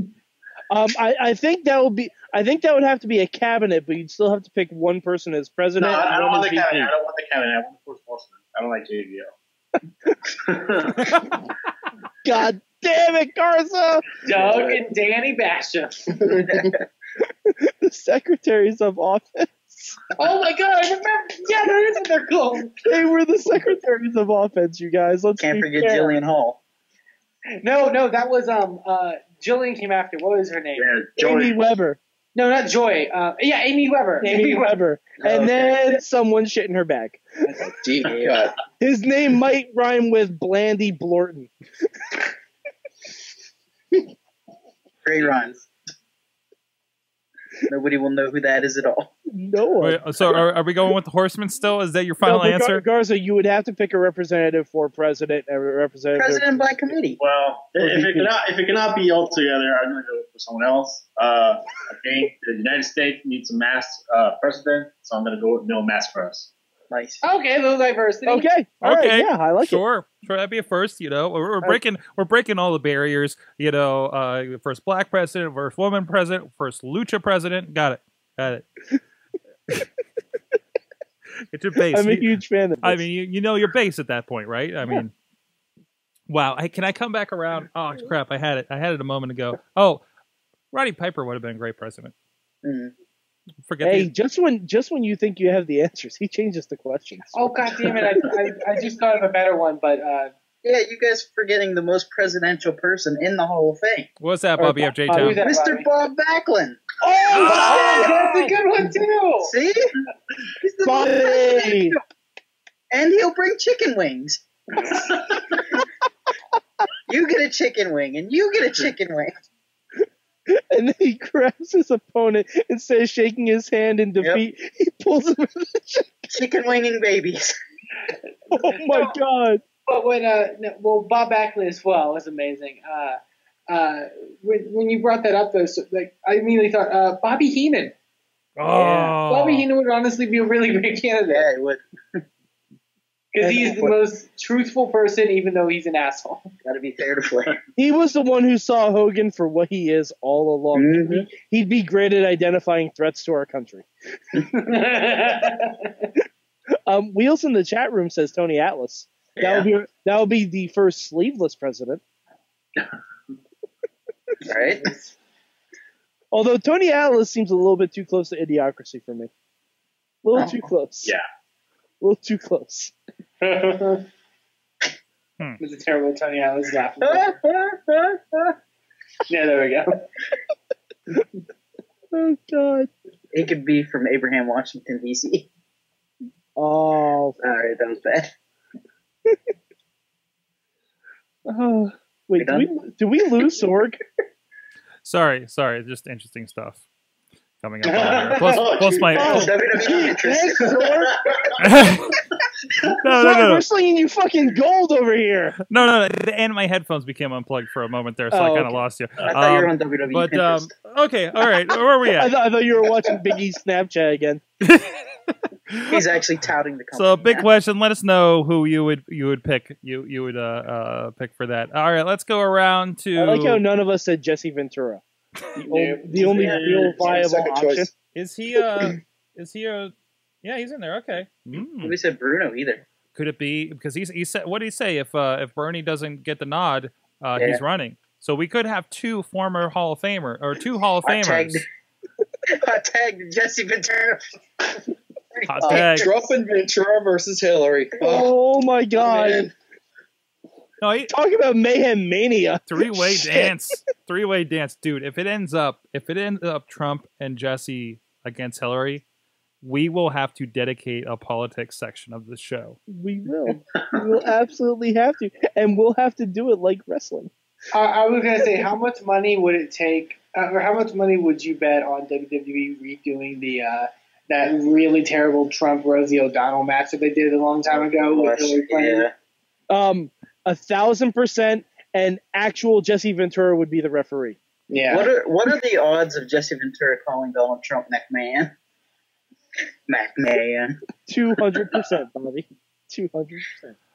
Um, I, I think that would be. I think that would have to be a cabinet, but you'd still have to pick one person as No, president. I, I don't want the VP. cabinet. I don't want the cabinet. I want the four horsemen. I don't like JVO. God damn it, Garza! Doug and Danny Basham. The secretaries of office. Oh my god, I remember. Yeah, that is what they're called. They were the secretaries of offense, you guys. Let's Can't forget fair. Jillian Hall. No, no, that was um uh Jillian came after. What was her name? yeah, Amy Joey. Weber. No, not Joy. Uh, yeah, Amy Weber. Amy Weber. And Okay. then someone shit in her bag. Deep Yeah. His name might rhyme with Blandy Blorton. Great runs. Nobody will know who that is at all. No one. Wait, so are, are we going with the Horseman still? Is that your final No, Gar- answer? Garza, you would have to pick a representative for president and a representative. President by committee. Well, if it cannot if it cannot be all together, I'm gonna go for someone else. Uh, I think the United States needs a mass uh, president, so I'm gonna go with Mil Máscaras. Nice. Okay, a little diversity. Okay. All right. Okay. Yeah, I like it. sure, sure. That'd be a first. You know, we're, we're breaking we're breaking all the barriers. You know, uh, first black president, first woman president, first lucha president. Got it. Got it. Get your base. I'm a huge fan of this. I mean, you, you know your base at that point, right? I mean, wow. I, can I come back around? Oh crap! I had it. I had it a moment ago. Oh, Roddy Piper would have been a great president. Mhm. Forget hey, the, just when just when you think you have the answers, he changes the questions. Oh god damn it! I, I, I just thought of a better one, but uh, Yeah, you guys forgetting the most presidential person in the Hall of Fame, what's that, Bobby Bob- F. J. Bobby- Town? Who's that? Mr. Bob Backlund. oh, that's a good one too. See, he's the most presidential. and he'll bring chicken wings. you get a chicken wing, and you get a chicken wing. And then he grabs his opponent instead of shaking his hand in defeat. He pulls him. In the Chicken winging babies. oh my god! But when uh, no, well, Bob Backlund as well was amazing. Uh, uh, when when you brought that up though, so, like I immediately thought uh, Bobby Heenan. Oh, Bobby Heenan would honestly be a really great candidate Yeah, it would. Because he's the most truthful person, even though he's an asshole. Got to be fair to play. He was the one who saw Hogan for what he is all along. Mhm. He'd be great at identifying threats to our country. Um, Wheels in the chat room says Tony Atlas. That would be that would be the first sleeveless president. right? Although Tony Atlas seems a little bit too close to idiocracy for me. A little Oh. too close. Yeah. A little too close. Hmm. It's a terrible Tony Allen's laughing. yeah, there we go. Oh god. It could be from Abraham Washington, D.C. Oh. All right, that was bad. oh. Wait, We do we, do we lose Sorg? sorry, sorry. Just interesting stuff coming up. on here. Plus, plus my Oh, WWE gee, interest. no, no, no, no, we're slinging you fucking gold over here. no, no, no. And my headphones became unplugged for a moment there, so I Oh, kind of okay. lost you. I thought you were Um, on WWE But um, okay, all right. Where are we I, at? thought I thought you were watching Biggie's Snapchat again. He's actually touting the company. So big now. question. Let us know who you would you would pick. You you would uh, uh pick for that. All right, let's go around to. I like how none of us said Jesse Ventura. The, Yeah. ol- the only Yeah, real yeah, viable second option. choice. Is he uh is he a yeah, he's in there. Okay. Mm. Nobody said Bruno either. Could it be because he's he said what did he say if uh if Bernie doesn't get the nod, uh Yeah. he's running. So we could have two former Hall of Famer or two Hall of Hot Famers. tagged, hot tagged Jesse Ventura. Hot Uh, tag. Trump and Ventura versus Hillary. Oh, Oh my god! man. No, he, Talk about mayhem mania. three way dance. Three way dance, dude. If it ends up if it ends up Trump and Jesse against Hillary, we will have to dedicate a politics section of the show. We will. we will absolutely have to, and we'll have to do it like wrestling. I, I was gonna say, how much money would it take, uh, or how much money would you bet on WWE redoing the uh, that really terrible Trump Rosie O'Donnell match that they did a long time ago with Yeah. Um, a thousand percent, and actual Jesse Ventura would be the referee. Yeah. What are what are the odds of Jesse Ventura calling Donald Trump McMahon? McMahon. Two hundred percent, Bobby. Two hundred percent.